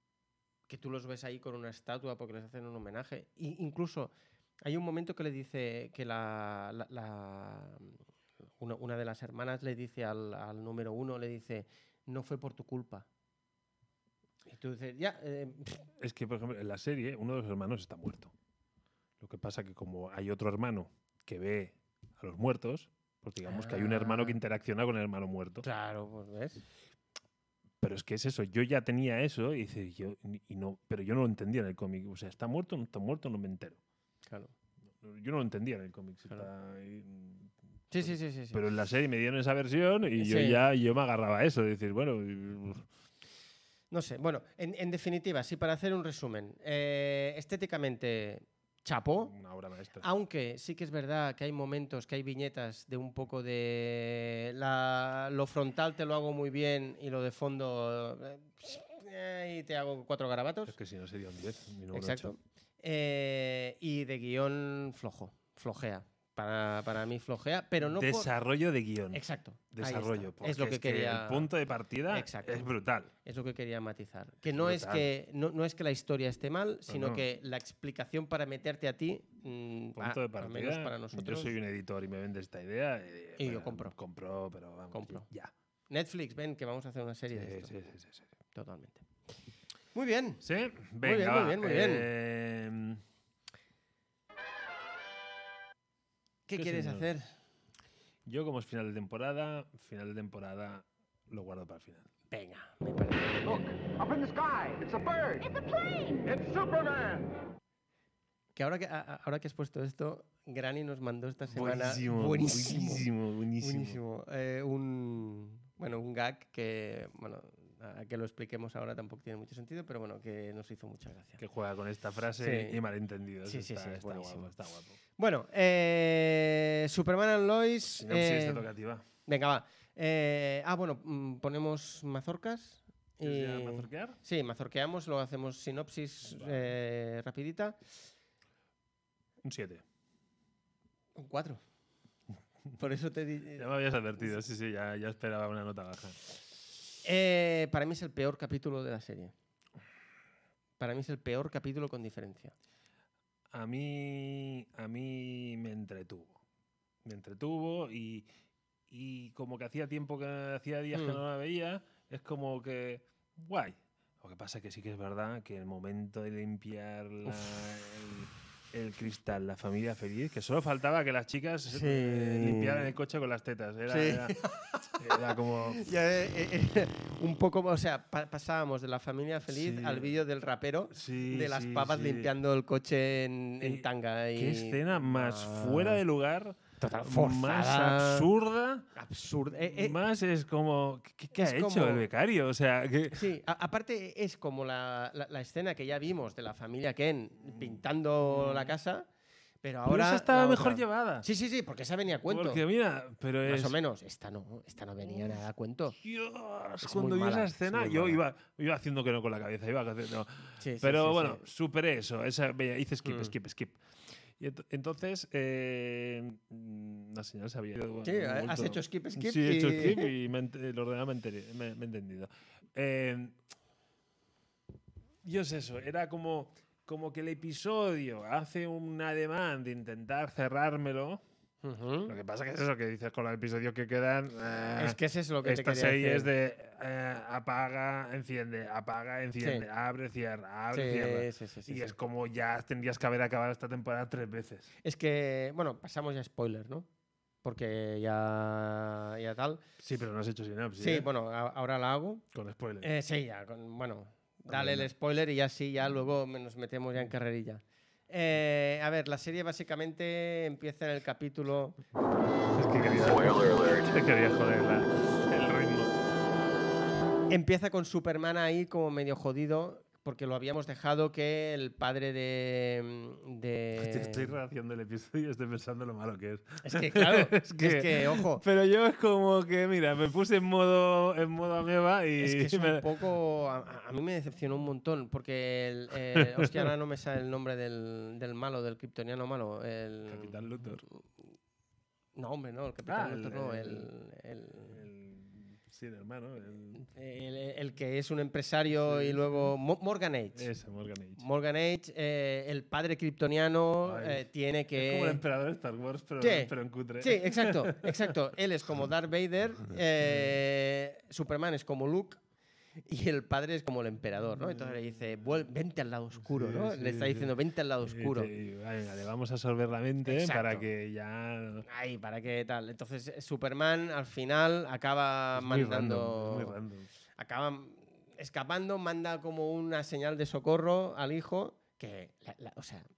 que tú los ves ahí con una estatua porque les hacen un homenaje. Y incluso hay un momento que le dice que la. la- la- una, una de las hermanas le dice al, al número uno, le dice, no fue por tu culpa. Y tú dices, ya, eh, Es que, por ejemplo, en la serie uno de los hermanos está muerto. Lo que pasa que como hay otro hermano que ve a los muertos, pues digamos que hay un hermano que Ah. interacciona con el hermano muerto. claro, pues ves. Pero es que es eso, yo ya tenía eso y dice, yo, y no, pero yo no lo entendía en el cómic. O sea, está muerto, no está muerto, no me entero. Claro. Yo no lo entendía en el cómic. si Claro. está ahí- Sí, sí, sí, sí. sí. Pero en la serie me dieron esa versión y yo Sí. ya yo me agarraba a eso. de Decir, bueno, y- No sé, bueno, en, en definitiva, sí, para hacer un resumen, eh, estéticamente chapó. Una obra maestra. Aunque sí que es verdad que hay momentos, que hay viñetas de un poco de la- lo frontal te lo hago muy bien y lo de fondo eh, y te hago cuatro garabatos. Es que si no sería un 10, mi número Exacto. ocho. Eh, y de guión flojo, flojea. Para, para mí flojea, pero no... por- Desarrollo de guión. Exacto. ahí Desarrollo. está. Es porque lo que que quería... el punto de partida Exacto. es brutal. Es lo que quería matizar. Que no es brutal. que, no, no es que la historia esté mal, sino no. que la explicación para meterte a ti, mm, a- Punto de al partida. menos para nosotros, Yo soy un editor y me vende esta idea. eh, Y yo bueno, compro. Compro, pero vamos. Compro. Ya. Netflix, ven que vamos a hacer una Sí, serie de esto. sí, sí, sí, sí. Totalmente. Muy bien. ¿Sí? Venga, bien, muy va. bien, muy bien. Eh, ¿Qué Sí, quieres señor. hacer? yo, como es final de temporada, final de temporada lo guardo para el final. Venga, me parece. muy bien. Up in the sky, it's a bird. It's a plane. It's Superman. Que ahora que, a- a- ahora que has puesto esto, Granny nos mandó esta semana. Buenísimo, buenísimo. buenísimo, buenísimo. buenísimo. Eh, un, bueno, un gag que, bueno, a que lo expliquemos ahora tampoco tiene mucho sentido, pero bueno, que nos hizo mucha gracia. Que juega con esta frase Sí. y malentendidos. Sí, sí, está, sí, es está buenísimo. guapo, está guapo. Bueno, eh, Superman and Lois. Sinopsis eh, de tocativa. venga, va. Eh, ah, bueno, mm, ponemos mazorcas. ¿Quieres ya y- mazorquear? Sí, mazorqueamos, lo hacemos sinopsis eh, rapidita. Un 7. Un 4. Por eso te di- Ya me habías advertido, sí, sí, ya, ya esperaba una nota baja. Eh, para mí es el peor capítulo de la serie. Para mí es el peor capítulo con diferencia. A mí, a mí me entretuvo. Me entretuvo y, y como que hacía tiempo que hacía días que Mm. no la veía, es como que guay. Lo que pasa que sí que es verdad que el momento de limpiar la- el, el cristal, la familia feliz, que solo faltaba que las chicas eh, Sí. limpiaran el coche con las tetas. Era, Sí. era- era como... eh, un poco, o sea, pa- pasábamos de la familia feliz Sí. al vídeo del rapero Sí, de las sí, papas sí. limpiando el coche en, en Eh, tanga. Y Qué escena más fuera de lugar, Total, más Ah. forzada. absurda. absurda. Eh, eh, más es como, ¿qué, qué es ha hecho como- el becario? O sea, que... Sí, a- aparte es como la, la- la escena que ya vimos de la familia Ken pintando la casa, Mm. pero Pero ahora... esa estaba la mejor otra. llevada. Sí, sí, sí, porque esa venía a cuento. Porque mira, pero Más es... o menos. Esta no, esta no venía nada a cuento. Dios, Es cuando muy vi mala, esa es escena muy yo mala. iba, iba haciendo que no con la cabeza, iba haciendo... Sí, sí, pero sí, bueno, sí. superé eso. Esa, veía, hice skip, Mm. skip, skip. Y ent- entonces, eh, mm, la señal sabía. Sí, eh, has hecho skip, skip Sí, he hecho y- skip y me, ent- el ordenador me, ha enteri- me- me ha entendido. Eh, yo es eso, era como, como que el episodio hace un ademán de intentar cerrármelo. Lo que pasa que es eso que dices con los episodios que quedan. eh, Es que ese es lo que te esta quería serie decir. es de eh, apaga, enciende, apaga, enciende, Sí. abre, cierra, abre, cierra. Sí, sí, sí, sí, y sí. es como ya tendrías que haber acabado esta temporada tres veces. Es que, bueno, pasamos ya a spoiler, ¿no? Porque ya, ya tal. Sí, pero no has hecho sinapsis. Sí, ¿eh? bueno, a- ahora la hago. Con spoiler. Eh, sí, ya, con- bueno, dale También. el spoiler y ya sí, Mm. ya luego me- nos metemos ya en carrerilla. Eh, a ver, la serie básicamente empieza en el capítulo... Es que quería, Spoiler alert. te quería joder la- el Eh. ritmo. Empieza con Superman ahí como medio jodido, porque lo habíamos dejado que el padre de... Hostia, Estoy de... reaccionando el episodio y estoy pensando lo malo que es. Es que, claro, Es es, que- que... ojo, Pero yo es como que, mira, me puse en modo, en modo ameba y es que es me- un poco... A, a mí me decepcionó un montón, porque... El, eh, hostia, ahora no me sale el nombre del, del malo, del kryptoniano malo. El... Capitán Luthor. No, hombre, no, el capitán Ah, el- Luthor no, el- el- el... El- sí, el hermano. El, El, el que es un empresario Sí, y sí. luego Mo- Morgan Age. ese, Morgan Age. Morgan Age, eh, el padre kryptoniano, Ay, eh, tiene Es como ¿eh? el que... emperador de Star Wars, pero, Sí. pero en cutre. Sí, exacto, exacto. Él es como Darth Vader, eh, Superman es como Luke y el padre es como el emperador, ¿no? Entonces le dice, "Vuel- vente al lado oscuro, Mm. Sí, ¿no? sí, le está sí. diciendo, vente al lado Y oscuro. te- y, venga, le vamos a absorber la mente Exacto. para que ya. Ay, ¿para qué tal? Entonces eh, Superman al final acaba Es muy mandando... random, es muy random. acaba escapando, manda como una señal de socorro al hijo, que, la- la- o sea,